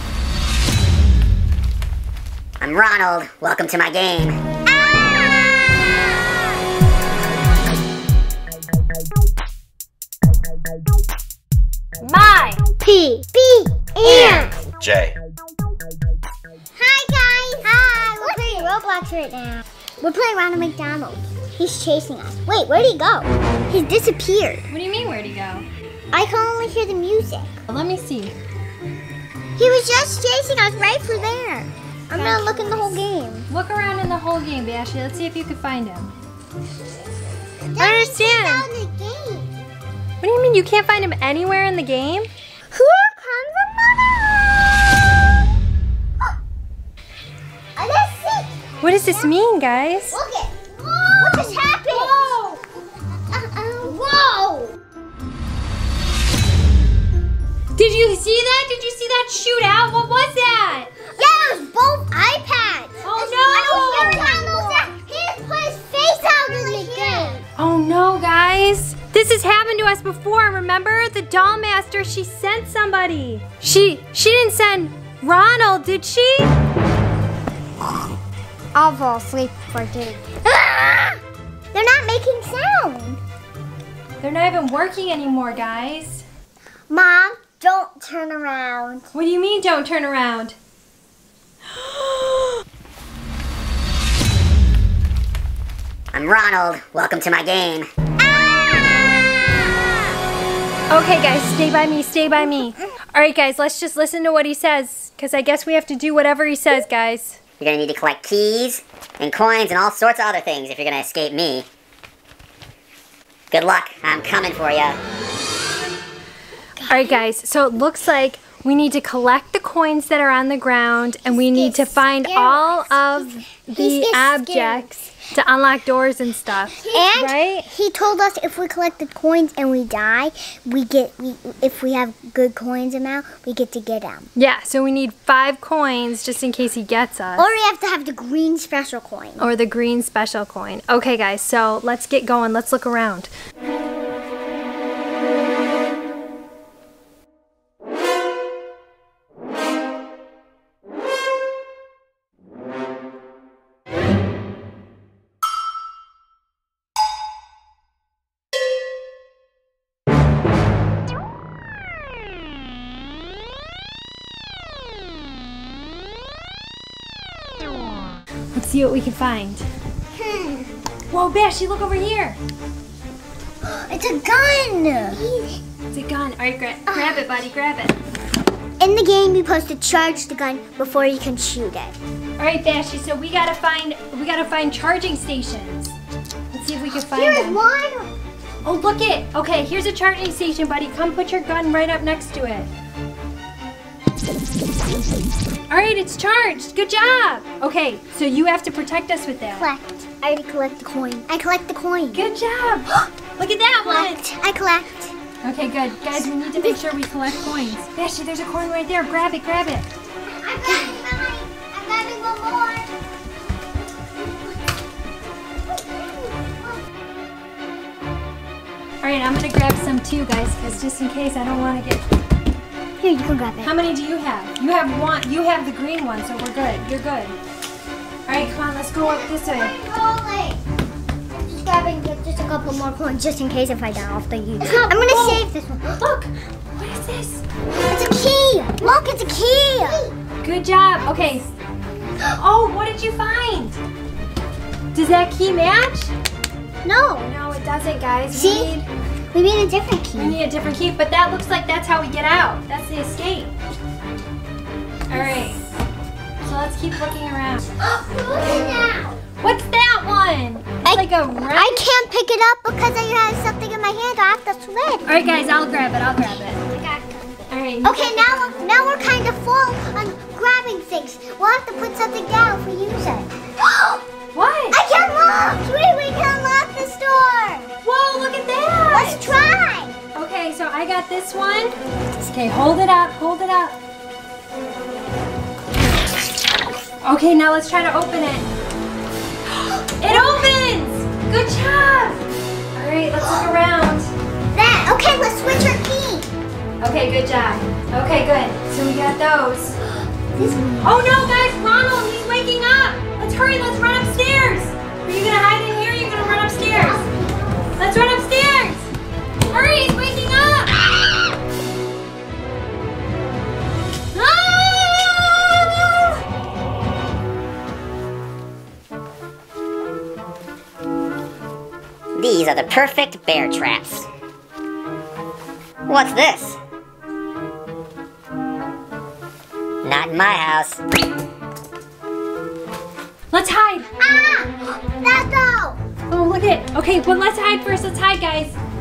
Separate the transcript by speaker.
Speaker 1: I'm Ronald. Welcome to my game.
Speaker 2: My!
Speaker 3: P. B. And.
Speaker 4: J.
Speaker 3: Hi, guys. Hi. We're playing Roblox right now. We're playing Ronald McDonald. He's chasing us. Wait, where'd he go? He disappeared.
Speaker 2: What do you mean where'd he go?
Speaker 3: I can only hear the music.
Speaker 2: Let me see.
Speaker 3: He was just chasing us right through there. I'm gonna look in the whole game.
Speaker 2: Look around in the whole game, Bashy. Let's see if you can find him.
Speaker 3: I
Speaker 2: understand.
Speaker 3: the game.
Speaker 2: What do you mean you can't find him anywhere in the game?
Speaker 3: Here comes. I just see.
Speaker 2: What does this mean, guys?
Speaker 3: What just happened? Whoa. Uh-uh. Whoa.
Speaker 2: Did you see that? Did you see that shootout? What was that?
Speaker 3: Yeah, it was both iPads.
Speaker 2: Oh,
Speaker 3: And
Speaker 2: no.
Speaker 3: Ronald, he put his face out in the game.
Speaker 2: Oh no, guys. This has happened to us before. Remember? The doll master, she sent somebody. She she didn't send Ronald, did she?
Speaker 3: I'll fall asleep for good. Ah! They're not making sound.
Speaker 2: They're not even working anymore, guys.
Speaker 3: Mom, don't turn around.
Speaker 2: What do you mean don't turn around?
Speaker 1: I'm Ronald. Welcome to my game.
Speaker 2: Okay, guys, stay by me, stay by me. All right, guys, let's just listen to what he says, because I guess we have to do whatever he says, guys.
Speaker 1: You're gonna need to collect keys and coins and all sorts of other things if you're gonna escape me. Good luck. I'm coming for you.
Speaker 2: All right, guys, so it looks like we need to collect the coins that are on the ground, and we need to find all of the
Speaker 3: He's scared.
Speaker 2: objects to unlock doors and stuff.
Speaker 3: And
Speaker 2: Right?
Speaker 3: he told us if we collect the coins and we die, we get we if we have good coins amount, we get to get them.
Speaker 2: Yeah, so we need five coins just in case he gets us.
Speaker 3: Or we have to have the green special coin.
Speaker 2: Or the green special coin. Okay, guys, so let's get going. Let's look around. See what we can find. Hmm. Whoa, Bashy, look over here.
Speaker 3: It's a gun.
Speaker 2: It's a gun. All right, gra- ah. grab it, buddy. Grab it.
Speaker 3: In the game, you're supposed to charge the gun before you can shoot it.
Speaker 2: All right, Bashy. So we gotta find we gotta find charging stations. Let's see if we can find
Speaker 3: Here's
Speaker 2: them.
Speaker 3: one.
Speaker 2: Oh, look it. Okay, here's a charging station, buddy. Come put your gun right up next to it. All right, it's charged. Good job. Okay, so you have to protect us with that.
Speaker 3: Collect. I already collect the coin. I collect the coin.
Speaker 2: Good job. Look at that one.
Speaker 3: Collect. I collect.
Speaker 2: Okay, good. Guys, we need to make sure we collect coins. Bashy, there's a coin right there. Grab it, grab it.
Speaker 3: I'm grabbing mine. I'm grabbing one more.
Speaker 2: All right, I'm gonna grab some too, guys, because just in case I don't want to get.
Speaker 3: Here, you can grab it.
Speaker 2: How many do you have? You have one. You have the green one, so we're good. You're good. All right, come on, let's go up this way.
Speaker 3: Just grabbing just a couple more coins, just in case if I die off the.
Speaker 2: Come,
Speaker 3: I'm gonna
Speaker 2: whoa.
Speaker 3: save this one.
Speaker 2: Look, what is this?
Speaker 3: It's a key. Look, it's a key.
Speaker 2: Good job. Okay. Oh, what did you find? Does that key match?
Speaker 3: No,
Speaker 2: No, it doesn't, guys.
Speaker 3: See?
Speaker 2: We need,
Speaker 3: a different key.
Speaker 2: we need a different key, but that looks like that's how we get out. That's the escape. All right. So let's keep looking around. Oh! What's that one? It's
Speaker 3: I-
Speaker 2: like a red.
Speaker 3: I can't pick it up because I have something in my hand. I have to switch.
Speaker 2: All right, guys, I'll grab it. I'll grab it. All right.
Speaker 3: Okay, now now we're kind of full on grabbing things. We'll have to put something down if we use it.
Speaker 2: Oh, What?
Speaker 3: I can lock! Wait, we can lock the store!
Speaker 2: Whoa, look at that.
Speaker 3: Let's try!
Speaker 2: Okay, so I got this one. Okay, hold it up, hold it up. Okay, now let's try to open it. It opens! Good job! All right, let's look around. That, okay, let's switch our key. Okay, good job. Okay, good. So we got those. Oh no, guys, Ronald, he's waking up. Let's hurry, let's run upstairs. Are you gonna hide in here? Or are you gonna run upstairs? Let's run upstairs. Hurry, he's waking up. Ah!
Speaker 1: These are the perfect bear traps. What's this? Not in my house.
Speaker 2: Let's hide.
Speaker 3: Ah! That's
Speaker 2: Oh, look it. Okay, but let's hide first. Let's hide, guys.